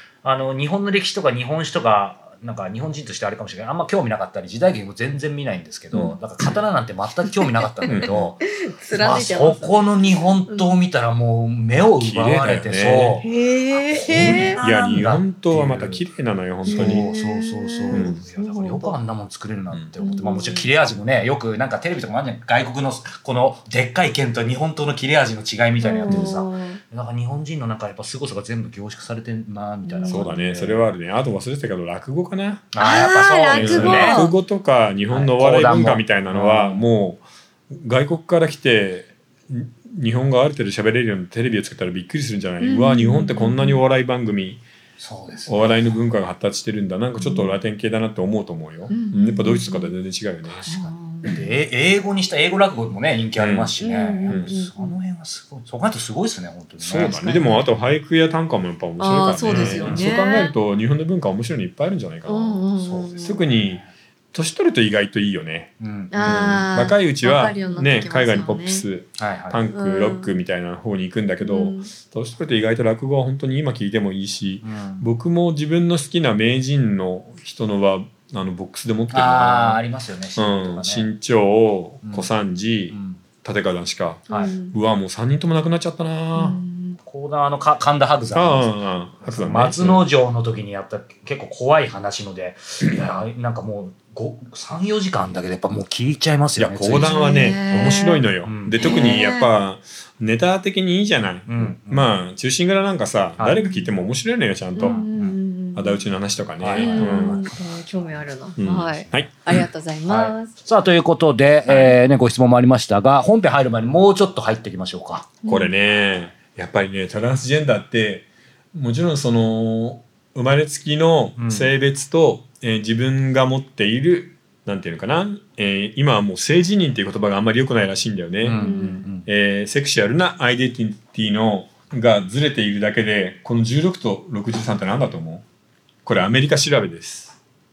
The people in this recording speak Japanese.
あの日本の歴史とか日本史とかなんか日本人としてあれかもしれないあんま興味なかったり時代劇も全然見ないんですけど、なんか刀なんて全く興味なかったんだけど、ま貫あ、いてまそす。この日本刀を見たらもう目を奪われて綺麗だよねそう。へえ。いや日本刀はまた綺麗なのよ本当にへそうそうそうそう、うんいやだからよくあんなもん作れるなって思って、うんまあもちろん切れ味もねよくなんかテレビとかもあんじゃん外国のこのでっかい剣と日本刀の切れ味の違いみたいなのやっててさ、うんなんか日本人の中やっぱ凄さが全部凝縮されてんなみたいなそうだね、それはあるね。あと忘れてたけど、落語かな。ああやっぱそうです落語ね落語とか日本のお笑い文化みたいなのうは、んもう外国から来て、ん日本がある程度喋れるようなテレビをつけたらびっくりするんじゃない、うんうわ、日本ってこんなにお笑い番組、そうですねお笑いの文化が発達してるんだ。なんかちょっとラテン系だなって思うと思うよ。ううんんやっぱドイツとかとは全然違うよね。確かにでえ英語にした英語落語もね人気ありますしね、うんやっぱその辺はすごいそこがとすごいですね本当にねそうだ確かにね。でもあと俳句や短歌もやっぱ面白いからあね。ーそうですよねそう考えると日本の文化面白いのいっぱいあるんじゃないかな。そうです特に年取ると意外といいよね。うんうんはあー若いうちわかはるようになってねきますよ海ね外のポップス、いはパいンク、うんロックみたいな方に行くんだけけど、年取ると意外と落語は本当に今聞いてもいいし、うん僕も自分の好きな名人の人のはあのボックスで持ってるああな。ありますよねうん、シーン身長うん、小三と治か、ね立川談志か。はいうわもう3人とも亡くなっちゃったな。講談あのか神田伯ああ山ああああそうだね松之丞の時にやった結構怖い話ので、いやなんかもう34時間だけでやっぱもう聞いちゃいますいよやね講談はねね面白いのよ、うんで特にやっぱネタ的にいいじゃない、うんまあ中心蔵なんかさ、はい誰が聞いても面白いのよちゃんと、うあだ討ちの話とかね、はういんうんあー興味あるな、うんはいありがとうございます、さあ、ということで、えーね、ご質問もありましたが、本編入る前にもうちょっと入っていきましょうか。これねやっぱりねトランスジェンダーってもちろんその生まれつきの性別と、えー自分が持っているなんていうのかな、えー今はもう性自認っていう言葉があんまり良くないらしいんだよね、うんえーセクシュアルなアイデンティティのがずれているだけでこの16と63って何だと思うこれアメリカ調べです、